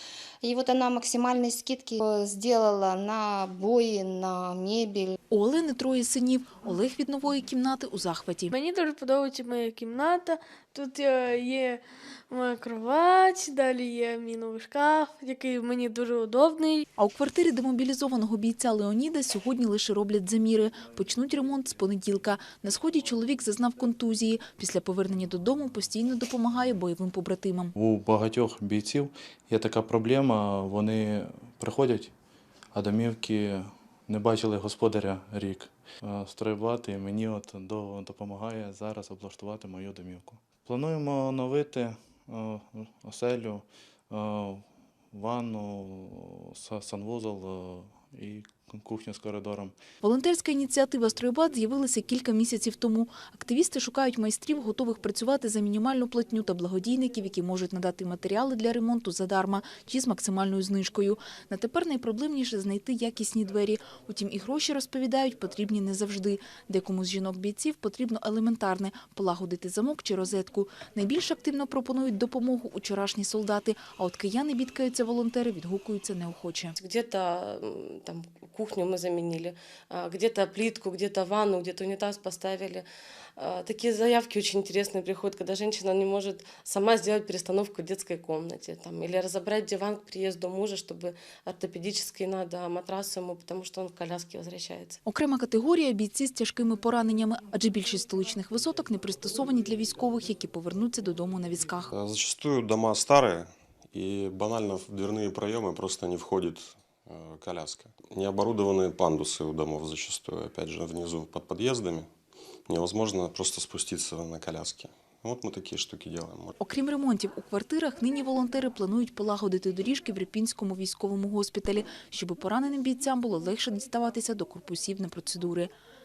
И вот она максимальные скидки э, сделала на обої, на мебель. У Олени троє синів. Олег від нової кімнати у захваті. Мені дуже подобається моя кімната. Тут е, є моя кровать, далі є мій новий шкаф, який мені дуже удобний. А у квартирі демобілізованого бійця Леоніда сьогодні лише роблять заміри. Почнуть ремонт з понеділка. На сході чоловік зазнав контузії. Після повернення додому постійно допомагає бойовим побратимам. У багатьох бійців є така проблема, вони приходять, а домівки не бачили господаря рік. Е, Стройблат мені от до- допомагає зараз облаштувати мою домівку. Плануємо оновити е, оселю, е, ванну, са- санвузол і кухню з коридором. Волонтерська ініціатива «Стройбат» з'явилася кілька місяців тому. Активісти шукають майстрів, готових працювати за мінімальну платню та благодійників, які можуть надати матеріали для ремонту задарма чи з максимальною знижкою. На тепер найпроблемніше знайти якісні двері. Утім, і гроші, розповідають, потрібні не завжди. Декому з жінок-бійців потрібно елементарне – полагодити замок чи розетку. Найбільш активно пропонують допомогу учорашні солдати, а от кияни бідкаються волонтери, відгукуються неохоче. Где-то там кухню мы заменили, где-то плитку, где-то ванну, где-то унитаз поставили. Такие заявки очень интересные приходят, когда женщина не может сама сделать перестановку в детской комнате там, или разобрать диван к приезду мужа, чтобы ортопедический надо матрас ему, потому что он в коляске возвращается. Окрема категорія бійці з тяжкими пораненнями, адже більшість столичних висоток не пристосовані для військових, які повернуться додому на візках. Е, зачастую дома старі і банально в двірні прийоми просто не входять Е, коляска. Не оборудованные пандусы у домов зачастую, опять же, внизу под подъездами. Невозможно просто спуститься на коляске. От ми такі штуки робимо. Окрім ремонтів у квартирах, нині волонтери планують полагодити доріжки в Рипінському військовому госпіталі, щоб пораненим бійцям було легше діставатися до корпусів на процедури.